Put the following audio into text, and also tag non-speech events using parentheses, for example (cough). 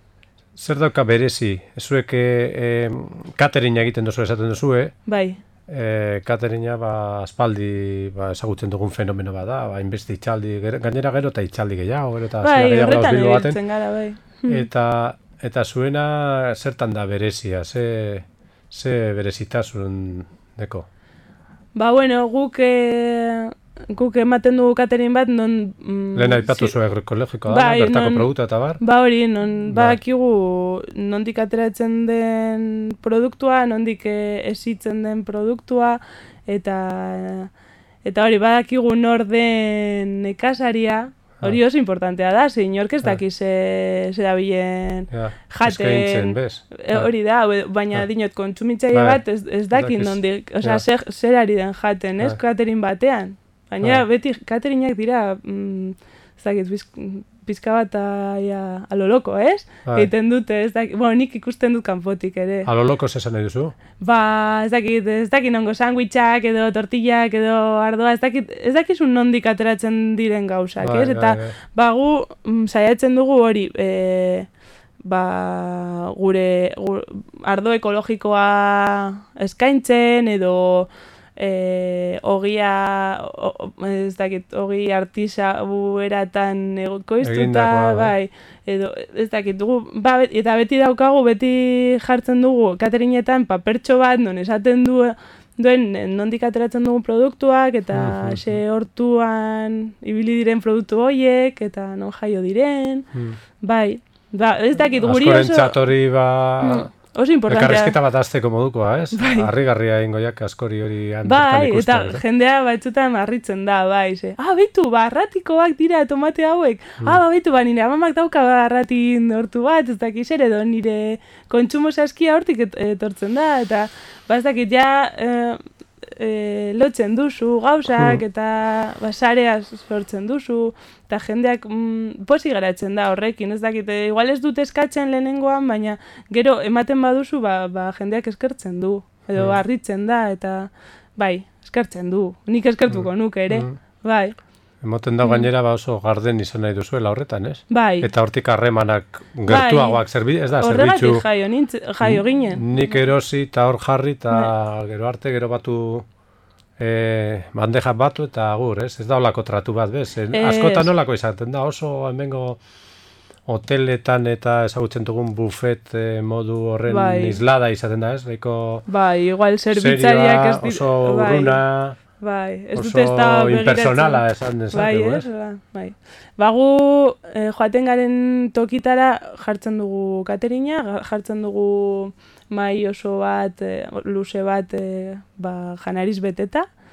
Zer dauka berezi? Zuek e, kateringa egiten duzu esaten duzu, eh? Bai, E, kateringa ba, aspaldi ba, ezagutzen dugun fenomeno bada, ba, inbeste itxaldi, gainera gero eta itxaldi gehiago, gero eta bai, horretan ibiltzen gara, bai. Hmm. Eta, eta zuena zertan da berezia, ze, ze berezitasun deko? Ba, bueno, guk, e, guk ematen dugu katerin bat, non... Mm, Lehen aipatu zi- zu agroekologikoa da, Bai, bertako non- produktu eta bar? Ba hori, non Bai. badakigu nondik ateratzen den produktua, nondik eh, esitzen den produktua, eta eta hori badakigu nor den nekasaria, hori oso importantea da, ze inork ez Ah. daki ze, ze dabilen Ja, jaten? E, hori da, baina Ah. dinot kontsumitzaile bat ez, ez dakin dakiz. nondik, Ja. osea, zer, zer ari den jaten, ez, Ah. katerin batean. Baina Ah. beti katerinak dira, mm, ez dakit, biz, pizka bat aia, alo loko, ez? Bai. Egiten dute, ez dakit, bueno, nik ikusten dut kanpotik ere. Alo loko esan nahi duzu? Ba, ez dakit, ez dakit nongo sandwichak edo tortillak edo ardoa, ez dakit, ez dakizun nondik ateratzen diren gauzak, Bai, ez? Eta, bai, bai. ba, gu mm, saiatzen dugu hori, e, ba, gure, gu- ardo ekologikoa eskaintzen edo e, ogia, o, ez dakit, ogi artisabu eratan egokoiztuta, bai. bai, edo, ez dakit, dugu, ba, eta beti daukagu, beti jartzen dugu, katerinetan papertxo bat, non esaten du, duen nondik ateratzen dugun produktuak, eta xe hortuan ibili diren produktu horiek, eta non jaio diren, Hmm. bai, ba, ez dakit, guri oso, Askorentzat hori ba... Mm, oso importantea. Elkarrizketa bat azteko modukoa, ez? (laughs) Bai. Harrigarria ingo askori hori han Bai, bertan eta ikustea, ez? jendea batzutan harritzen da, bai, ze. Ah, beitu, barratikoak dira tomate hauek. Hmm. Ah, ba, beitu, ba, nire amamak dauka barratin hortu bat, ez dakiz ere, edo nire kontsumo saskia hortik et- etortzen da, eta, ba, ez dakit, ja, eh, eh, lotzen duzu gauzak, Hmm. eta ba, sarea sortzen duzu, eta jendeak mm, posi geratzen da horrekin, ez dakit, eh, igual ez dut eskatzen lehenengoan, baina gero ematen baduzu, ba, ba jendeak eskertzen du, edo Mm. harritzen da, eta bai, eskertzen du, nik eskertuko nuke ere, Mm. bai, Emoten da gainera ba oso garden izan nahi duzuela horretan, ez? bai, Eta hortik harremanak gertuagoak zerbi, ez da, horregatik zerbitzu jaio, nintz, jaio ginen. nik erosi eta hor jarri eta gero arte gero batu e, bandeja batu eta agur, ez? Ez da olako tratu bat, bez? Ez. askotan olako izaten da, oso hemengo hoteletan eta ezagutzen dugun bufet eh, modu horren Bai. islada izaten da, ez? Baiko Bai, igual zerbitzariak ez dit- oso bai, urruna, Bai, ez oso dute ez da impersonala esan Bai, dezakegu, ez? ez? Bai, bai. Bagu eh, joaten garen tokitara jartzen dugu katerina, jartzen dugu mai oso bat, eh, luze bat, eh, ba, janariz beteta.